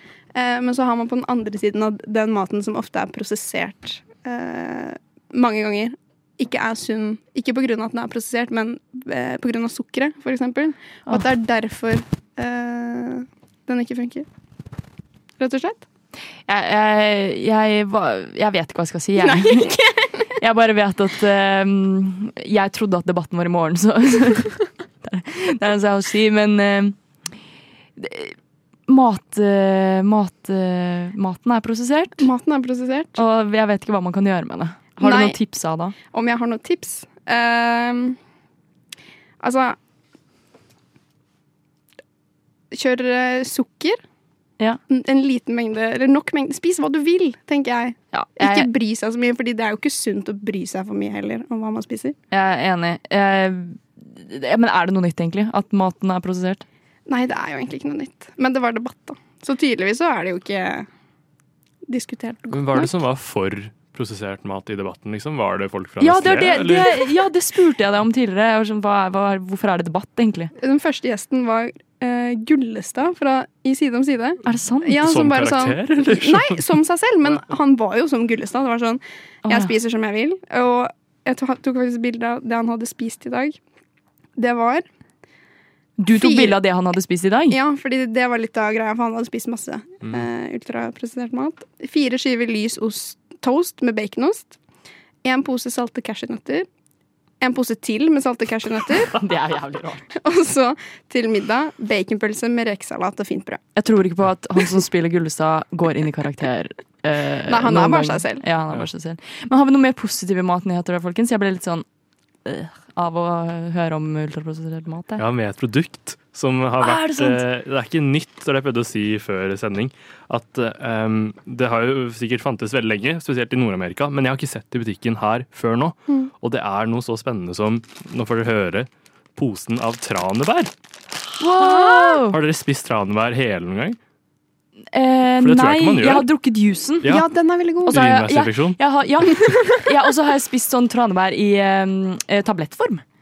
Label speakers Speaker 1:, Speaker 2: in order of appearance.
Speaker 1: eh, men så har man på den andre siden at den maten som ofte er prosessert eh, mange ganger, ikke er sunn, ikke på grunn av at den er prosessert, men eh, på grunn av sukkeret, for eksempel, og at det er derfor eh, den ikke funker. Rett og slett.
Speaker 2: Jeg, jeg, jeg, var- jeg vet ikke hva jeg skal si. Jeg, jeg bare vet at eh, Jeg trodde at debatten var i morgen, så Det er det eneste jeg har å si. Men eh, det- mat, eh, mat, eh, maten er prosessert,
Speaker 1: Maten er prosessert.
Speaker 2: og jeg vet ikke hva man kan gjøre med det. Har du
Speaker 1: Nei.
Speaker 2: noen tips, Ada?
Speaker 1: Om jeg har noen tips? Ehm, altså kjør eh, sukker.
Speaker 2: Ja.
Speaker 1: En en liten mengde, eller nok mengde. Spis hva du vil, tenker jeg.
Speaker 2: Ja, jeg,
Speaker 1: Ikke bry seg så mye, Fordi det er jo ikke sunt å bry seg for mye heller om hva man spiser.
Speaker 2: jeg er enig. Eh, ja, men er det noe nytt, egentlig? At maten er prosessert?
Speaker 1: Nei, det er jo egentlig ikke noe nytt. Men det var debatt, da. Så tydeligvis så er det jo ikke diskutert godt
Speaker 3: Men hva er
Speaker 1: nok.
Speaker 3: det som var for prosessert mat i debatten, liksom? Var det folk fra
Speaker 2: Ja det, er det,
Speaker 3: eller?
Speaker 2: det, ja, det spurte jeg deg om tidligere. Jeg var sånn, hva, er- hva, er- hvorfor er det debatt, egentlig?
Speaker 3: sånn-
Speaker 1: Den første gjesten var eh, Gullestad fra I Side om side.
Speaker 2: Er det sant?
Speaker 1: Ja,
Speaker 3: Som
Speaker 1: som bare
Speaker 3: karakter,
Speaker 1: sånn,
Speaker 2: Liksom.
Speaker 3: eller?
Speaker 1: Nei, som seg selv, men han var jo som Gullestad. Det var sånn,
Speaker 2: Å, ja.
Speaker 1: jeg spiser som jeg vil. Og jeg to- tok faktisk bilde av det han hadde spist i dag. Det var
Speaker 2: Du tok
Speaker 1: Fire-
Speaker 2: bilde av det han hadde spist i dag?
Speaker 1: Ja, fordi det var litt av greia, for han hadde spist masse
Speaker 2: Mm.
Speaker 1: eh, ultraprosessert mat. Fire skiver lys ost, toast med baconost. En pose salte cashewnøtter. En pose til med salte cashewnøtter.
Speaker 2: Det er jævlig rart.
Speaker 1: og så til middag baconpølse med rekesalat og fint brød.
Speaker 2: Jeg tror ikke på at han som spiller Gullestad, går inn i karakter. eh,
Speaker 1: Nei, han
Speaker 2: noen
Speaker 1: er bare
Speaker 2: gang.
Speaker 1: seg selv.
Speaker 2: Ja, han er bare seg selv. Men har vi noe mer positive matnyheter da, folkens? Jeg ble litt sånn øh, av å høre om ultraprosessert mat. jeg.
Speaker 3: Ja, med et produkt som har
Speaker 2: Ah, er
Speaker 3: vært
Speaker 2: det sant?
Speaker 3: eh, Det er ikke nytt, det er det jeg prøvde å si før sending. At eh, um, det har jo sikkert fantes veldig lenge, spesielt i Nord-Amerika, men jeg har ikke sett det i butikken her før nå.
Speaker 2: Mm.
Speaker 3: Og det er noe så spennende som Nå får dere høre. Posen av tranebær.
Speaker 2: Wow!
Speaker 3: Har dere spist tranebær hele noen gang?
Speaker 2: Eh,
Speaker 3: For det tror jeg
Speaker 2: nei,
Speaker 3: ikke man gjør.
Speaker 2: jeg har drukket juicen.
Speaker 3: Ja.
Speaker 1: Ja, den er veldig god.
Speaker 2: Og så har jeg, jeg,
Speaker 3: Urinveisinfeksjon?
Speaker 2: jeg har, ja. ja, og så har jeg spist sånn tranebær i eh, eh, tablettform.